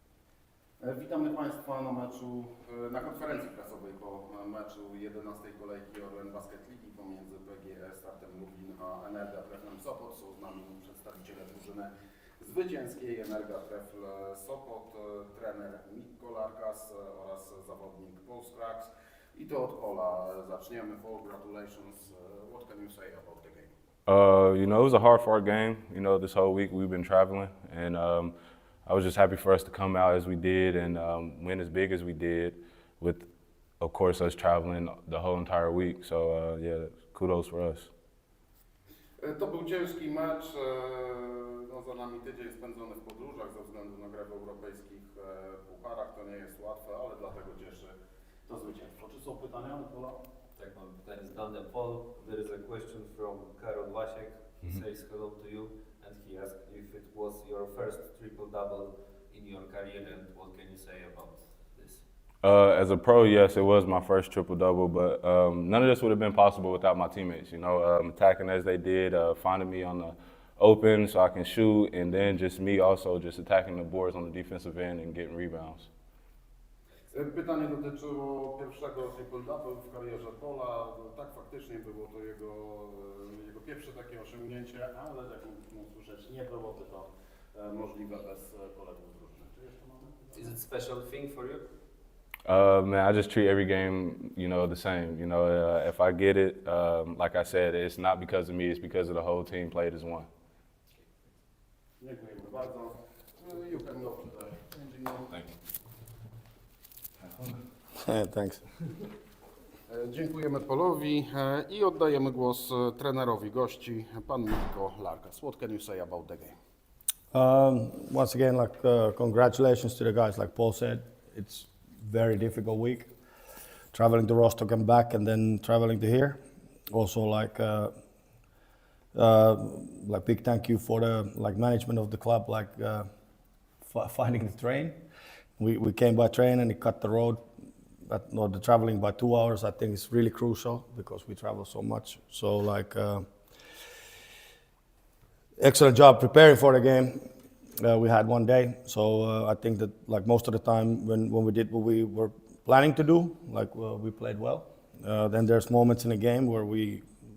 E, Witamy Państwa na meczu, e, na konferencji prasowej po e, meczu 11 kolejki Orlen Basket pomiędzy PGE Startem Lublin a Energa Treflem Sopot. Są z nami przedstawiciele drużyny zwycięskiej Energa Trefl Sopot, trener e, oraz zawodnik Paul Scrax. I to od Ola zaczniemy. Paul, congratulations. What can you say about the game? Uh, you know, it was a hard fought game. You know, this whole week we've been traveling, and um, I was just happy for us to come out as we did and um, win as big as we did, with, of course, us traveling the whole entire week. So, uh, yeah, kudos for us. To był ciężki mecz. No, za nami tydzień spędzony w podróżach ze względu na grę w europejskich pucharach. To nie jest łatwe, ale dlatego cieszy to zwycięstwo. Czy są pytania, Nikola? Tak, mam pytanie z Danem Paul. There is a question from Karol Wasiek. He says hello to you and he asked if it was your first triple-double in your career and what can you say about this? Uh, as a pro, yes, it was my first triple double, but um, none of this would have been possible without my teammates. You know, um, attacking as they did, uh, finding me on the open so I can shoot, and then just me also just attacking the boards on the defensive end and getting rebounds. Pytanie dotyczyło pierwszego triple-double w karierze Pola. No, Tak, faktycznie było to jego, e, jego pierwsze takie osiągnięcie, ale jak mogliśmy usłyszeć, nie byłoby to e, możliwe bez e, kolegów drużyny. Czy jeszcze mamy? Is it special thing for you? Uh, man, I just treat every game, you know, the same. You know, uh, if I get it, um, like I said, it's not because of me; it's because of the whole team played as one. Dziękujemy bardzo. You can go to the changing room. Thank you. Thanks. Dziękujemy Polowi e, i oddajemy głos e, trenerowi gości, pan Mirko Larkas. What can you say about the game? Um, once again, like uh, congratulations to the guys. Like Paul said, it's very difficult week. Traveling to Rostock and back, and then traveling to here. Also, like uh, uh, like big thank you for the like management of the club, like uh, finding the train. We we came by train and it cut the road. But no, the traveling by two hours, I think, is really crucial because we travel so much. So like. Uh, excellent job preparing for the game. Uh, we had one day, so uh, I think that like most of the time when, when we did what we were planning to do, like uh, we played well. Uh, then there's moments in the game where we